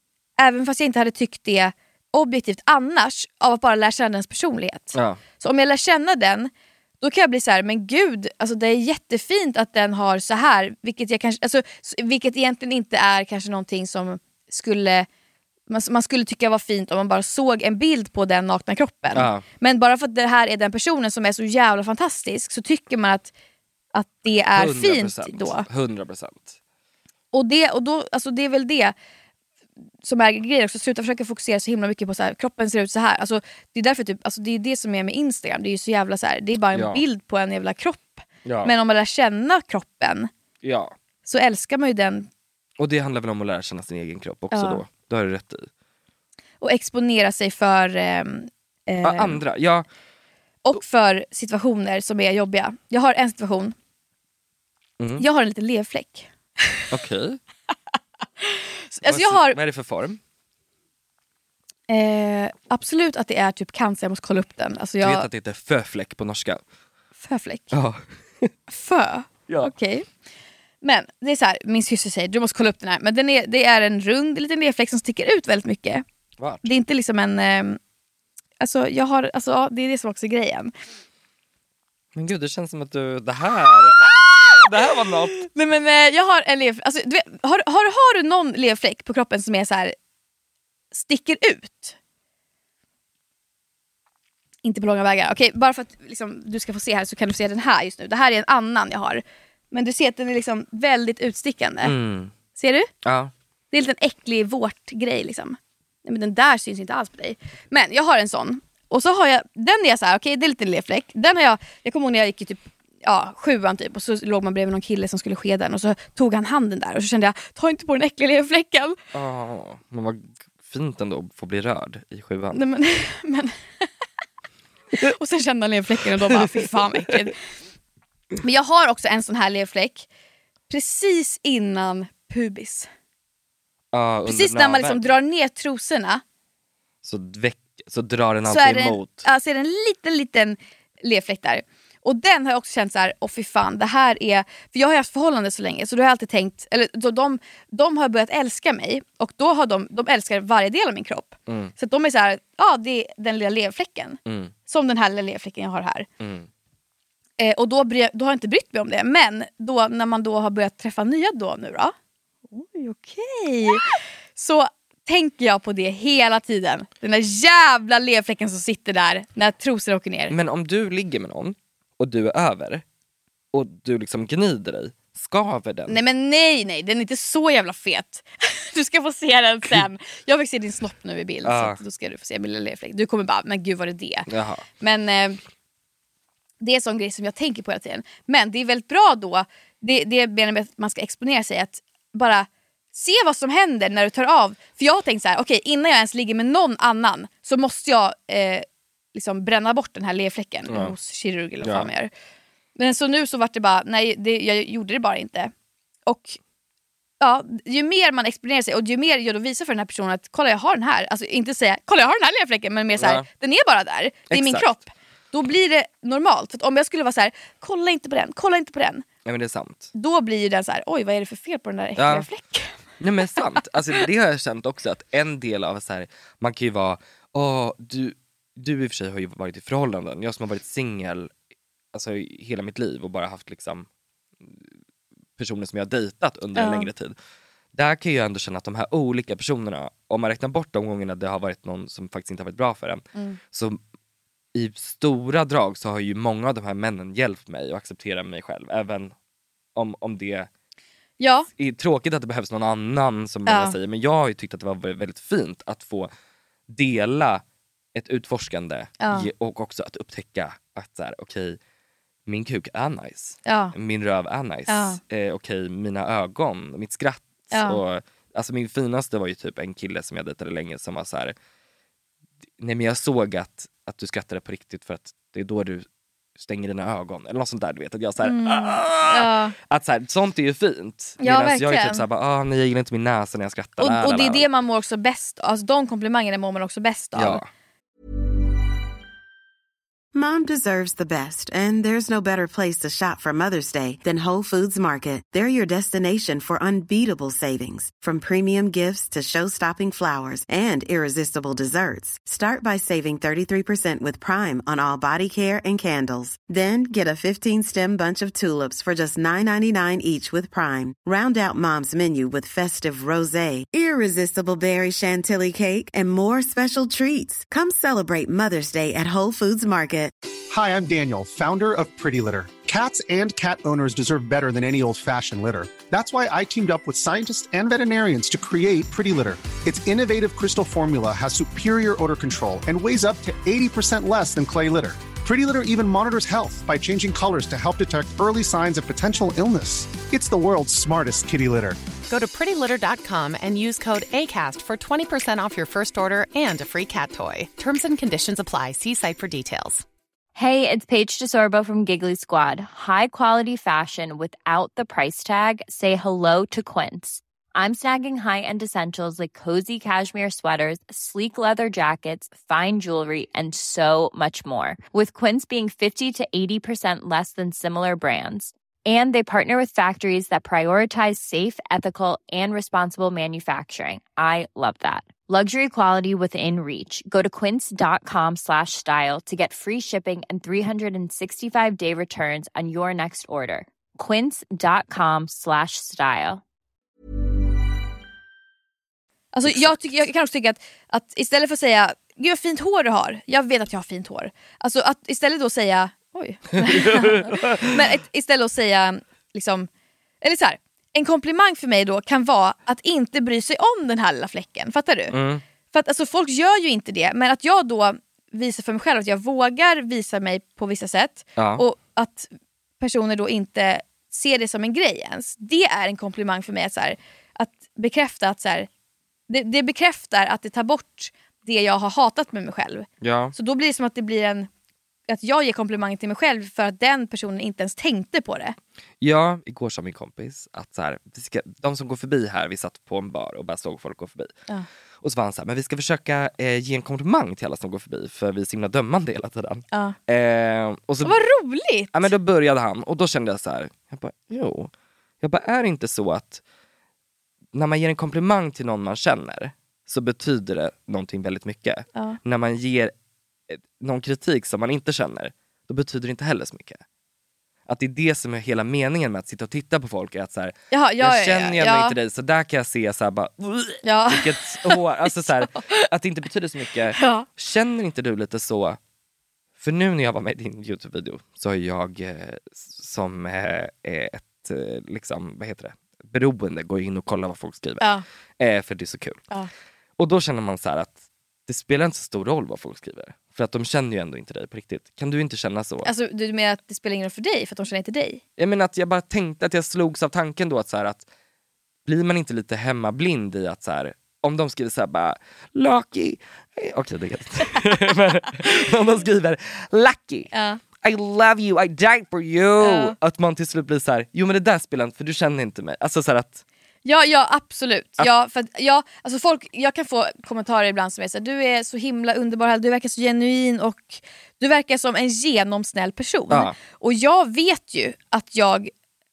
även fast jag inte hade tyckt det objektivt annars, av att bara lära känna ens personlighet. Ja. Så om jag lär känna den, då kan jag bli så här, men gud, alltså det är jättefint att den har så här. Vilket, jag kanske, alltså, s- vilket egentligen inte är kanske någonting som skulle man, man skulle tycka var fint om man bara såg en bild på den nakna kroppen. Ja. Men bara för att det här är den personen som är så jävla fantastisk så tycker man att, att det är fint då. 100 procent. Och, det, och då, alltså det är väl det som är grejen också, sluta försöka fokusera så himla mycket på så här, kroppen ser ut så här. Alltså, det är därför typ, alltså, det är det som är med Instagram, det är ju så jävla så här, det är bara en Ja. bild på en jävla kropp. Ja. Men om man lär känna kroppen ja. så älskar man ju den Och det handlar väl om att lära känna sin egen kropp också Ja. då. Det har du rätt i. och exponera sig för ehm, Ja, ehm, andra, ja. och för situationer som är jobbiga. Jag har en situation, Mm. jag har en liten leverfläck. Okej. Alltså, jag Vad- har- Vad är det för form? Eh, absolut att det är typ cancer, jag måste kolla upp den. Alltså Du vet jag, att det heter föfläck på norska? Föfläck? Ja. Fö? Ja. Okej. Men det är så här, min syster säger du måste kolla upp den här. Men den är, det är en rund liten lerfläck som sticker ut väldigt mycket. Vart? Det är inte liksom en... ehm, alltså, jag har, alltså, ja, det är det som också är grejen. Men gud det känns som att du, det här, Ah! det här var något. Nej, men, eh, jag har en lerfläck. Alltså, du vet, har, har, har du någon lerfläck på kroppen som är så här sticker ut? Inte på långa vägar. Okej, bara för att liksom, du ska få se här så kan du se den här just nu. Det här är en annan jag har. Men du ser att den är liksom väldigt utstickande. Mm. Ser du? Ja. Det är en liten äcklig vårtgrej liksom. Nej, men den där syns inte alls på dig. Men jag har en sån. Och så har jag, den är jag så här, okej det är lite lerfläck. Den har jag, jag kommer ihåg när jag gick i typ ja, sjuan typ och så låg man bredvid någon kille som skulle skeda den och så tog han handen där och så kände jag, ta inte på den äckliga lerfläcken. Oh, men vad fint ändå att få bli rörd i sjuan. Nej, men, men. och sen kände han lerfläcken och då bara, fy fan vad äckligt. Men jag har också en sån här lerfläck precis innan pubis. Ja, Ah, under Precis när man liksom naveln. drar ner trosorna så, väck, så drar den så är alltid det, en, emot. ja, så är det en liten, liten lerfläck där. Och den har jag också känt så här, åh fy fan, det här är... För jag har ju haft förhållande så länge, så då har jag alltid tänkt... Eller, då, de, de har börjat älska mig och då har de, de älskar varje del av min kropp. Mm. Så att de är så här, ja det är den lilla lerfläcken. Mm. Som den här lilla lerfläcken jag har här. Mm. Eh, och då, bry, då har jag inte brytt mig om det. Men då, när man då har börjat träffa nya då nu då. Oj, okej. Så tänker jag på det hela tiden. Den där jävla lerfläcken som sitter där när trosor åker ner. Men om du ligger med någon och du är över och du liksom gnider dig, skaver den? Nej men nej nej, den är inte så jävla fet. Du ska få se den sen. Jag fick se din snopp nu i bild så Ah. att då ska du få se min lilla lerfläck. Du kommer bara, men gud var det det? Jaha. Men eh, det är en sån grej som jag tänker på hela tiden. Men det är väldigt bra då, det, det menar jag med att man ska exponera sig, att bara se vad som händer när du tar av. För jag har tänkt så här, okej innan jag ens ligger med någon annan så måste jag eh, liksom bränna bort den här lerfläcken Ja. hos kirurg eller vad Ja. fan man gör. Men så nu så vart det bara, nej det, jag gjorde det bara inte. Och ja, ju mer man exponerar sig och ju mer jag då visar för den här personen att kolla jag har den här, alltså inte säga kolla jag har den här lilla fläcken men mer såhär, Ja. den är bara där, det är min Exakt. kropp. Då blir det normalt, för att om jag skulle vara så här: kolla inte på den, kolla inte på den. Nej men det är sant. Då blir ju den så här: oj vad är det för fel på den där äckliga Ja. fläcken? Nej men sant, alltså, det har jag känt också att en del av så här, man kan ju vara, åh, du, du i och för sig har ju varit i förhållanden, jag som har varit singel alltså, i hela mitt liv och bara haft liksom personer som jag har dejtat under en Ja. längre tid. Där kan jag ändå känna att de här olika personerna, om man räknar bort de gångerna det har varit någon som faktiskt inte har varit bra för en, Mm. så i stora drag så har ju många av de här männen hjälpt mig att acceptera mig själv, även om, om det Ja. är tråkigt att det behövs någon annan som Ja. många säger men jag har ju tyckt att det var vä- väldigt fint att få dela ett utforskande Ja. ge- och också att upptäcka att så här, okej, min kuk är nice, Ja. min röv är nice, Ja. eh, okej mina ögon, mitt skratt. Ja. Och, alltså min finaste var ju typ en kille som jag dejtade länge som var så här, nej men jag såg att, att du skrattade på riktigt för att det är då du stänger dina ögon eller något sånt där du vet att jag så här, Mm. "Ah!" Ja. att så här, sånt är ju fint. Ja, Medans jag är verkligen. typ såhär, bara, ah, nej jag gillar inte min näsa när jag skrattar. la, Och, och la, det la. är det man mår också bäst av, alltså, de komplimangerna mår man också bäst av. Ja. Mom deserves the best, and there's no better place to shop for Mother's Day than Whole Foods Market. They're your destination for unbeatable savings, from premium gifts to show-stopping flowers and irresistible desserts. Start by saving 33% with Prime on all body care and candles. Then get a 15-stem bunch of tulips for just $9.99 each with Prime. Round out Mom's menu with festive rosé, irresistible berry chantilly cake, and more special treats. Come celebrate Mother's Day at Whole Foods Market. Hi, I'm Daniel, founder of Pretty Litter. Cats and cat owners deserve better than any old fashioned litter. That's why I teamed up with scientists and veterinarians to create Pretty Litter. Its innovative crystal formula has superior odor control and weighs up to 80% less than clay litter. Pretty Litter even monitors health by changing colors to help detect early signs of potential illness. It's the world's smartest kitty litter. Go to prettylitter.com and use code ACAST for 20% off your first order and a free cat toy. Terms and conditions apply. See site for details. Hey, it's Paige DeSorbo from Giggly Squad. High quality fashion without the price tag. Say hello to Quince. I'm snagging high-end essentials like cozy cashmere sweaters, sleek leather jackets, fine jewelry, and so much more. With Quince being 50 to 80% less than similar brands. And they partner with factories that prioritize safe, ethical, and responsible manufacturing. I love that. Luxury quality within reach. Go to quince.com slash style to get free shipping and 365 day returns on your next order. Quince.com slash style. Alltså, jag, tycker, jag kan också tycka att, att istället för att säga “Gud vad fint hår du har, jag vet att jag har fint hår”. Alltså att istället då säga “Oj”. Men ett- istället att säga liksom, eller så här, en komplimang för mig då kan vara att inte bry sig om den här lilla fläcken. Fattar du? Mm. För att alltså, folk gör ju inte det, men att jag då visar för mig själv att jag vågar visa mig på vissa sätt Ja. och att personer då inte ser det som en grej ens. Det är en komplimang för mig att, så här, att bekräfta att så här, det, det bekräftar att det tar bort det jag har hatat med mig själv. Ja. Så då blir det som att det blir en att jag ger komplimangen till mig själv för att den personen inte ens tänkte på det. Ja, igår sa min kompis att så här, vi ska, de som går förbi här, vi satt på en bar och bara såg folk gå förbi. Ja. Och så var han så här, men vi ska försöka eh, ge en komplimang till alla som går förbi för vi är så himla dömande hela tiden. Ja. Eh, och så, Vad roligt! ja, men då började han och då kände jag så här, jag bara, jo. Jag bara, är det inte så att när man ger en komplimang till någon man känner så betyder det någonting väldigt mycket. Ja. När man ger eh, någon kritik som man inte känner, då betyder det inte heller så mycket. Att det är det som är hela meningen med att sitta och titta på folk. Är att så här, Jaha, ja, ja, jag känner ja, igen ja. mig inte dig så där kan jag se så här, bara, Ja. vilket hår. Alltså, så här, att det inte betyder så mycket. Ja. Känner inte du lite så, för nu när jag var med i din Youtube-video så har jag eh, s- som eh, är ett, eh, liksom, vad heter det, beroende går in och kollar vad folk skriver. Ja. Eh, för det är så kul. Ja. Och då känner man så här att det spelar inte så stor roll vad folk skriver. För att de känner ju ändå inte dig på riktigt. Kan du inte känna så? Alltså, du menar att det spelar ingen roll för dig för att de känner inte dig? Jag menar att jag bara tänkte att jag slogs av tanken då att så här att blir man inte lite hemmablind i att så här om de skriver så här bara Lucky, eh, okej det är helt Men om de skriver Lucky, I love you, I died for you. Ja. Att man till slut blir så här, jo men det där spelar inte för du känner inte mig. Alltså så här att, Ja, ja absolut. Att- Ja, för att, ja, alltså folk, jag kan få kommentarer ibland som är så här, du är så himla underbar, du verkar så genuin och du verkar som en genomsnäll person. Ja. Och jag vet ju att jag,